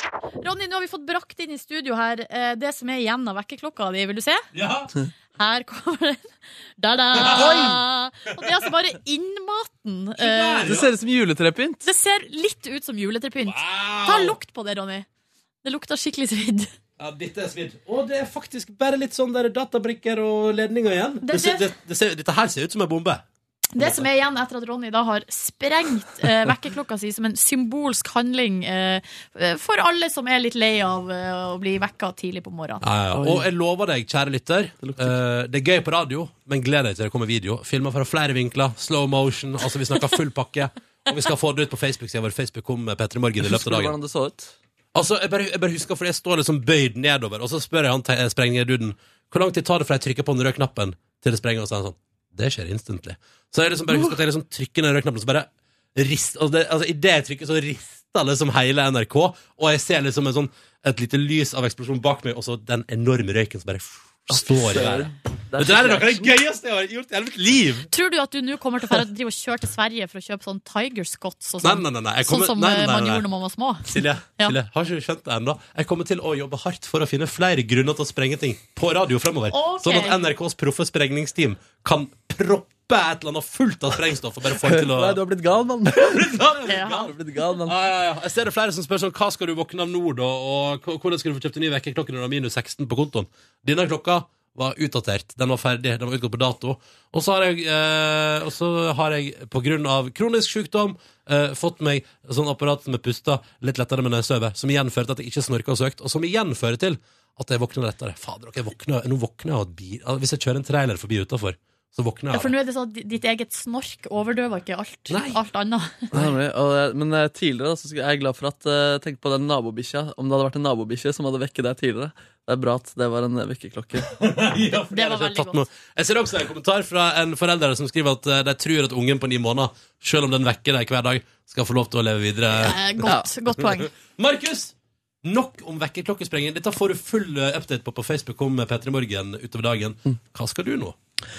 Ronny, nå har vi fått brakt inn i studio her eh, det som er igjen av vekkerklokka di. Vil du se? Ja. Her kommer den. Da-da! Og det er altså bare innmaten. eh, Det ser ut som juletrepynt. det ser litt ut som juletrepynt. Ta lukt på det, Ronny. Det lukter skikkelig svidd. Ja, dette er svidd. Og det er faktisk bare litt sånn der databrikker og ledninger igjen. Det- Det det, det ser, dette her ser ut som en bombe. Det som er igjen etter at Ronny da har sprengt eh, vekkerklokka si som en symbolsk handling eh, for alle som er litt lei av eh, å bli vekka tidlig på morgenen. Ja, ja. Og jeg lover deg, kjære lytter, eh, det er gøy på radio, men gled deg til det kommer video. Filmer fra flere vinkler, slow motion, altså vi snakker full pakke. Og vi skal få det ut på Facebook-sida vår. Facebook kom med Petter Morgen i løpet Husker av du dagen. hvordan det så ut? Altså, jeg bare, jeg bare husker, for jeg står liksom bøyd nedover, og så spør jeg han te- sprengduden hvor lang tid tar det fra jeg trykker på den røde knappen til det sprenger, og så er han sånn Det skjer instantly. Så jeg liksom bare husker at jeg liksom trykker ned rødknappen, så bare rist, altså, det, altså, I det jeg trykker, så rister liksom hele NRK, og jeg ser liksom sånn, et lite lys av eksplosjon bak meg, og så den enorme røyken som bare står i været. Det Det der er noe av det gøyeste jeg har gjort i hele mitt liv! Tror du at du nå kommer til å drive og kjøre til Sverige for å kjøpe sånn Tiger Scots og sånn? nei, nei. nei. Jeg Sånn som nei, nei, eh, nei, man gjorde når man var små? Silje, Ja. Silje, har ikke du skjønt det ennå? Jeg kommer til å jobbe hardt for å finne flere grunner til å sprenge ting på radio fremover. Okay. Sånn at NRKs proffe sprengningsteam kan proppe et eller annet fullt av sprengstoff og bare få til å Nei, du har blitt gal, mann. Ja. Ja, ja, ja. Jeg ser det flere som spør sånn Hva skal du våkne av nå, da? Og k- hvordan skal du få kjøpt en ny vekkerklokke når du har minus 16 på kontoen? Denne klokka var utdatert. Den var ferdig. Den var utgått på dato. Og så har jeg, eh, og så har jeg på grunn av kronisk sykdom eh, fått meg sånn apparat som er pusta litt lettere med nesestøvet, som igjen fører til at jeg ikke snorker og søkt, og som igjen fører til at jeg våkner lettere. Fader, jeg våkner, nå våkner jeg av et bil, Hvis jeg kjører en trailer forbi utafor, så våkner Ja, for nå er det sånn at ditt eget snork overdøver ikke alt, Nei. alt annet. Nei, og, men eh, tidligere da, så er jeg glad for at eh, Tenk på den nabobikkja. Om det hadde vært en nabobikkje som hadde vekket deg tidligere. Det er bra at det var en vekkerklokke. Ja, Det var jeg veldig godt. Jeg ser også en kommentar fra en forelder som skriver at eh, de tror at ungen på ni måneder, selv om den vekker deg hver dag, skal få lov til å leve videre. Eh, godt, godt poeng. Markus! Nok om vekkerklokkesprenging. Dette får du full update på på Facebook om P3 Morgen utover dagen. Hva skal du nå?